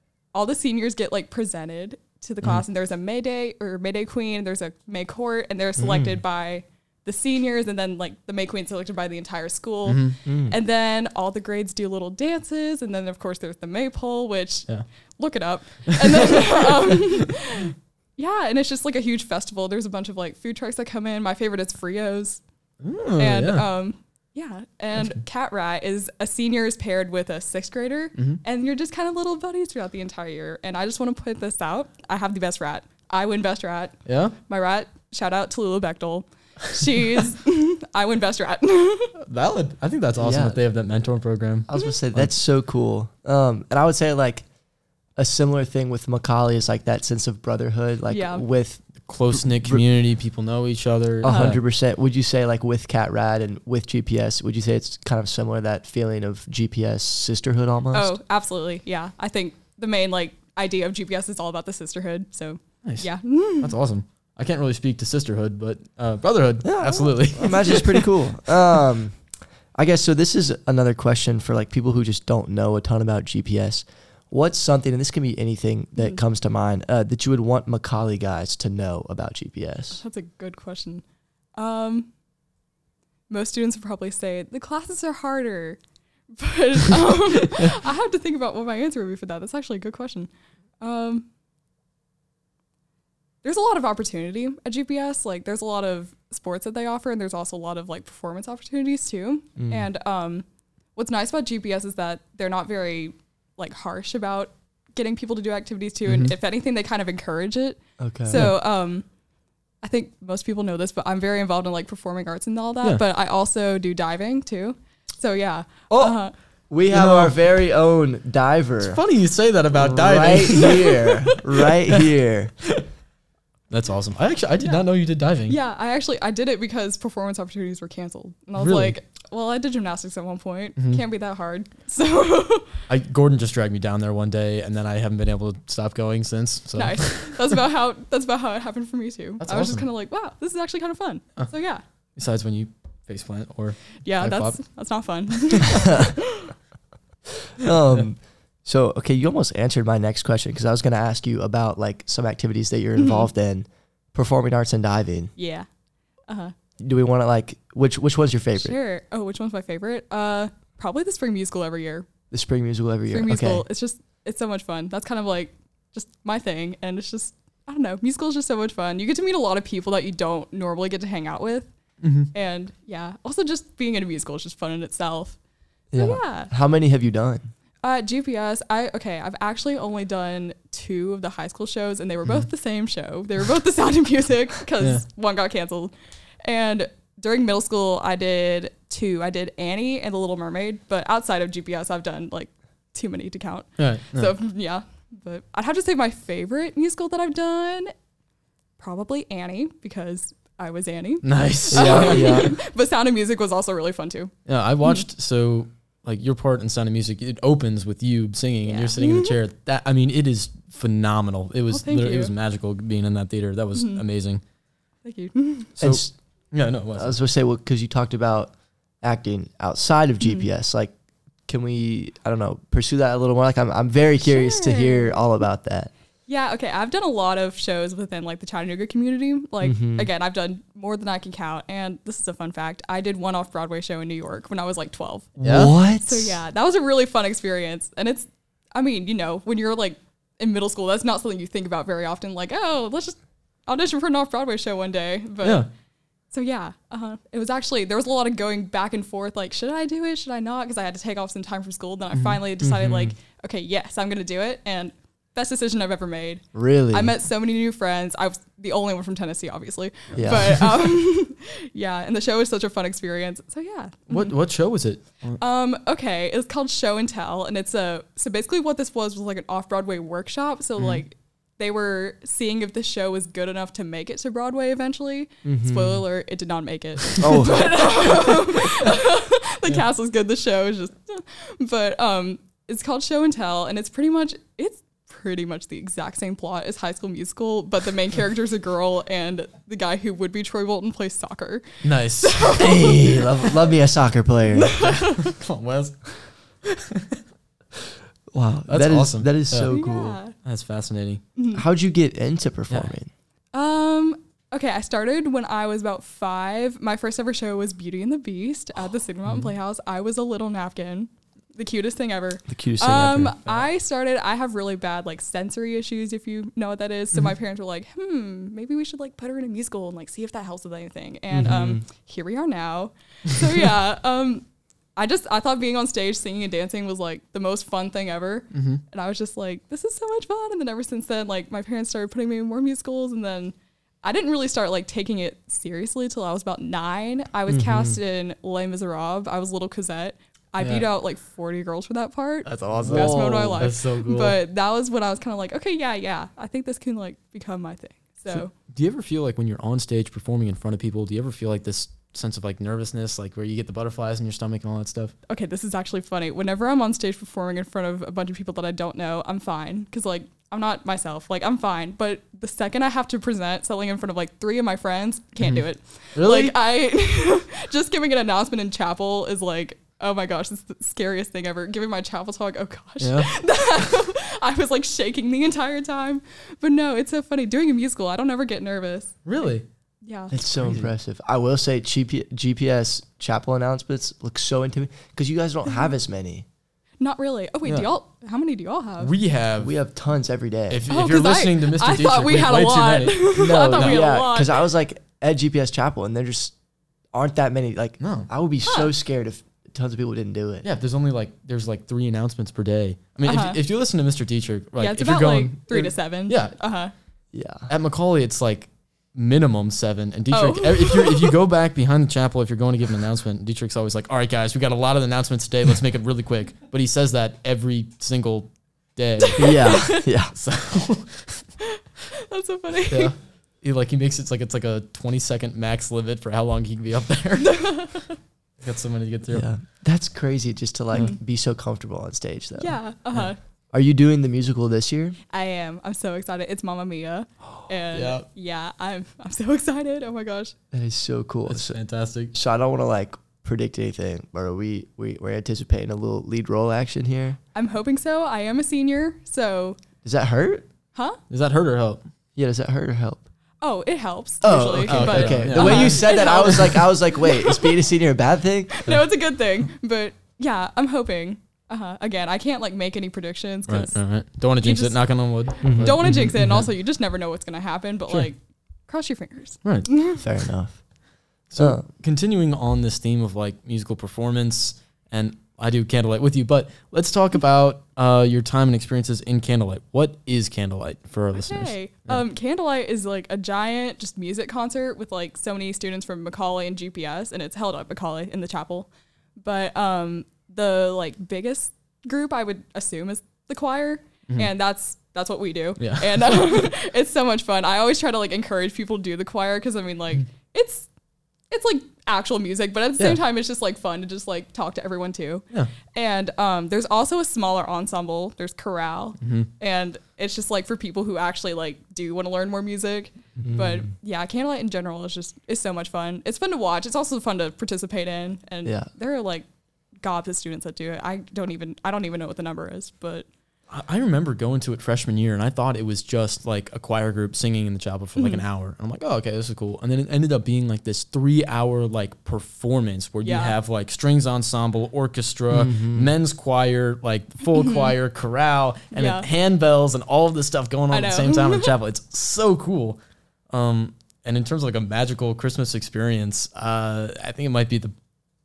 all the seniors get like presented to Mm-hmm. the class, and there's a May Day or May Day Queen, there's a May Court, and they're Mm. selected by the seniors, and then like the May Queen selected by the entire school, Mm-hmm. and then all the grades do little dances, and then of course there's the Maypole, which Yeah. look it up, and then. Um, Yeah, and it's just like a huge festival. There's a bunch of like food trucks that come in. My favorite is Frios Oh, and yeah. um yeah and cat rat is a senior is paired with a sixth grader Mm-hmm. and you're just kind of little buddies throughout the entire year and i just want to put this out i have the best rat i win best rat yeah, my rat shout out to lulu bechtel she's i win best rat valid. I think that's awesome Yeah. Uh, that they have that mentor program. I was gonna say that's so cool. Um, and I would say like a similar thing with Macaulay is like that sense of brotherhood, like Yeah. with Close knit community, people know each other. a hundred percent. Would you say like with Cat Rad and with GPS? Would you say it's kind of similar that feeling of GPS sisterhood almost? oh absolutely yeah i think the main like idea of gps is all about the sisterhood so Uh, Nice. yeah That's awesome. I can't really speak to sisterhood, but uh, brotherhood, absolutely. I imagine it's pretty cool. Um, I guess so. This is another question for like people who just don't know a ton about GPS. What's something, and this can be anything Mm-hmm. that comes to mind, uh, that you would want Macaulay guys to know about GPS? That's a good question. Um, most students would probably say the classes are harder, but um, I have to think about what my answer would be for that. That's actually a good question. Um, there's a lot of opportunity at GPS. Like, there's a lot of sports that they offer, and there's also a lot of like performance opportunities too. And um, what's nice about GPS is that they're not very like harsh about getting people to do activities too. And if anything, they kind of encourage it. Okay. So, um, I think most people know this, but I'm very involved in like performing arts and all that. Yeah. But I also do diving too. So yeah. Oh. Uh, we have know- our very own diver. Funny you say that about Right diving. here. right here. That's awesome. I actually I did not know you did diving. yeah. I actually I did it because performance opportunities were canceled, and I was Really? Mm-hmm. like, well, I did gymnastics at one point. Can't be that hard. So I, Gordon just dragged me down there one day, and then I haven't been able to stop going since. So nice. That's about how that's about how it happened for me too. That's I was just awesome. kind of like, wow, this is actually kind of fun. So yeah. besides when you face plant or Yeah, High that's five. that's not fun. Um, so, okay, you almost answered my next question because I was going to ask you about like some activities that you're Mm-hmm. involved in, performing arts and diving. yeah. Uh huh. Do we want to like, which which was your favorite? Sure. Oh, which one's my favorite? Uh, probably the spring musical every year. The spring musical every year. Spring musical. Okay. It's just it's so much fun. That's kind of like just my thing, and it's just I don't know. Musical is just so much fun. You get to meet a lot of people that you don't normally get to hang out with, and yeah. Also, just being in a musical is just fun in itself. So yeah. How many have you done? Uh, GPS. I okay. I've actually only done two of the high school shows, and they were both the same show. They were both the Sound of Music because one got canceled. And during middle school, I did two. I did Annie and The Little Mermaid. But outside of GPS, I've done like too many to count. yeah, So yeah, but I'd have to say my favorite musical that I've done, probably Annie because I was Annie. nice. Yeah, yeah. But Sound of Music was also really fun too. Uh, Yeah, I watched so like your part in Sound of Music. It opens with you singing, and Yeah. you're sitting in the chair. That I mean, it is phenomenal. It was thank literally- it you. was magical being in that theater. That was amazing. Thank you. So and s- yeah, no, it was. I was going to say, well, because you talked about acting outside of Mm-hmm. GPS, like, can we, I don't know, pursue that a little more? Like, I'm, I'm very curious to Sure. hear all about that. Yeah, okay. I've done a lot of shows within like the Chattanooga community. Like again, I've done more than I can count. And this is a fun fact. I did one off Broadway show in New York when I was like 12. Yeah? What? So yeah, that was a really fun experience. And it's I mean, you know, when you're like in middle school, that's not something you think about very often like, "Oh, let's just audition for an off-Broadway show one day." But Mm-hmm. yeah, so yeah, uh, it was actually there was a lot of going back and forth. Like, should I do it? Should I not? Because I had to take off some time from school. Then I finally decided, like, okay, yes, I'm gonna do it. And best decision I've ever made. Really? I met so many new friends. I was the only one from Tennessee, obviously. Yeah. But um, yeah, and the show was such a fun experience. So yeah. what what show was it? Um, okay, it's called Show and Tell, and it's a so basically what this was was like an off Broadway workshop. Mm-hmm. So like they were seeing if the show was good enough to make it to Broadway eventually. Spoiler alert, it did not make it. Mm-hmm. um, Oh, the cast was good. The show is just, but um, it's called Show and Tell, and it's pretty much it's pretty much the exact same plot as High School Musical, but the main character's a girl, and the guy who would be Troy Bolton plays soccer. Nice. hey, love, love me a soccer player. Come on, Wes. Wow, That's that is- awesome. That is Yeah. so cool. That's fascinating. How'd you get into performing? Um. Okay, I started when I was about five. My first ever show was Beauty and the Beast at the Signal Mountain Playhouse. I was a little napkin, the cutest thing ever. The cutest thing Um, ever. I started. I have really bad like sensory issues, if you know what that is. So my Mm-hmm. parents were like, "Hmm, maybe we should like put her in a musical and like see if that helps with anything." And um, Mm-hmm. here we are now. So yeah, um, I just I thought being on stage singing and dancing was like the most fun thing ever, Mm-hmm. and I was just like, "This is so much fun." And then ever since then, like my parents started putting me in more musicals, and then. I didn't really start like taking it seriously till I was about nine. I Mm-hmm. was cast in Les Miserables. I was little Cosette. I beat Yeah. out like forty girls for that part. That's awesome. Best moment of my life. Oh, That's so cool. But that was when I was kind of like, okay, yeah, yeah, I think this can like become my thing. So do you ever feel like when you're on stage performing in front of people, do you ever feel like this sense of like nervousness, like where you get the butterflies in your stomach and all that stuff? okay, this is actually funny. Whenever I'm on stage performing in front of a bunch of people that I don't know, I'm fine because like I'm not myself. Like I'm fine, but the second I have to present something in front of like three of my friends, can't do it. Mm-hmm. Really? Like I just giving an announcement in chapel is like. Oh my gosh, this is the scariest thing ever. Giving my chapel talk, oh gosh. yeah. I was like shaking the entire time. But no, it's so funny. Doing a musical, I don't ever get nervous. really? Yeah. That's so impressive. I will say, GP, GPS chapel announcements look so intimidating because you guys don't have as many. Not really. Oh wait, Yeah. do y'all? How many do y'all have? We have. We have tons every day. if, Oh, if you're 'cause I- listening to Mr. I Dietrich, thought we had have way a too lot. I many. thought we had a lot. because I was like at GPS chapel and there just aren't that many. Like, No. I would be so scared if tons of people didn't do it. Yeah, there's only like there's like three announcements per day. I mean, Uh-huh. if, if you listen to Mr. Dietrich, like yeah, it's if about you're going like three to seven. Yeah. Uh huh. Yeah. at Macaulay, it's like minimum seven. And Dietrich, Oh. if you if you go back behind the chapel, if you're going to give an announcement, Dietrich's always like, "All right, guys, we got a lot of announcements today. Let's make it really quick." But he says that every single day. yeah, yeah. So That's so funny. yeah. he like he makes it like it's like a 20 second max limit for how long he can be up there. He's got so many to get through. Yeah, that's crazy. Just to like be so comfortable on stage, though. Yeah. Uh huh. Are you doing the musical this year? I am. I'm so excited. It's Mamma Mia, and Yeah. yeah. I'm. I'm so excited. Oh my gosh. That is so cool. It's So, fantastic. so I don't want to like predict anything, but are we we we're anticipating a little lead role action here. I'm hoping so. I am a senior, so Does that hurt? huh? Does that hurt or help? Yeah, does that hurt or help? Oh, it helps usually. okay, but okay. yeah. The way Uh-huh. you said that, I was like, I was like, wait, is being a senior a bad thing? no, it's a good thing. But yeah, I'm hoping. Uh huh. Again, I can't like make any predictions Right, because right, right. Mm-hmm. Don't want to jinx just- it. Knocking on wood. don't want to jinx it, and also you just never know what's gonna happen. But Sure. like, cross your fingers. Right. Fair enough. So Uh. continuing on this theme of like musical performance, and I do candlelight with you, but let's talk about uh, your time and experiences in candlelight. What is candlelight for our listeners? Okay. Um, Candlelight is like a giant just music concert with like so many students from Macaulay and GPS, and it's held at Macaulay in the chapel. But um, the like biggest group I would assume is the choir, and that's that's what we do. Mm-hmm. Yeah. And um, it's so much fun. I always try to like encourage people to do the choir because I mean like it's it's like actual music, but at the same Mm. Yeah. time it's just like fun to just like talk to everyone too. Yeah. And um, there's also a smaller ensemble. There's chorale, Mm-hmm. and it's just like for people who actually like do want to learn more music. Mm-hmm. But yeah, candlelight in general is just is so much fun. It's fun to watch. It's also fun to participate in. And Yeah. there are like gobs of students that do it. I don't even I don't even know what the number is, but I I remember going to it freshman year, and I thought it was just like a choir group singing in the chapel for Mm-hmm. like an hour. And I'm like, oh, okay, this is cool. And then it ended up being like this three hour like performance where you Yeah. Mm-hmm. have like strings ensemble, orchestra, men's choir, like full choir, chorale, and then Yeah. handbells and all of this stuff going on I at the know. same time in the chapel. It's so cool. Um, and in terms of like a magical Christmas experience, uh, I think it might be the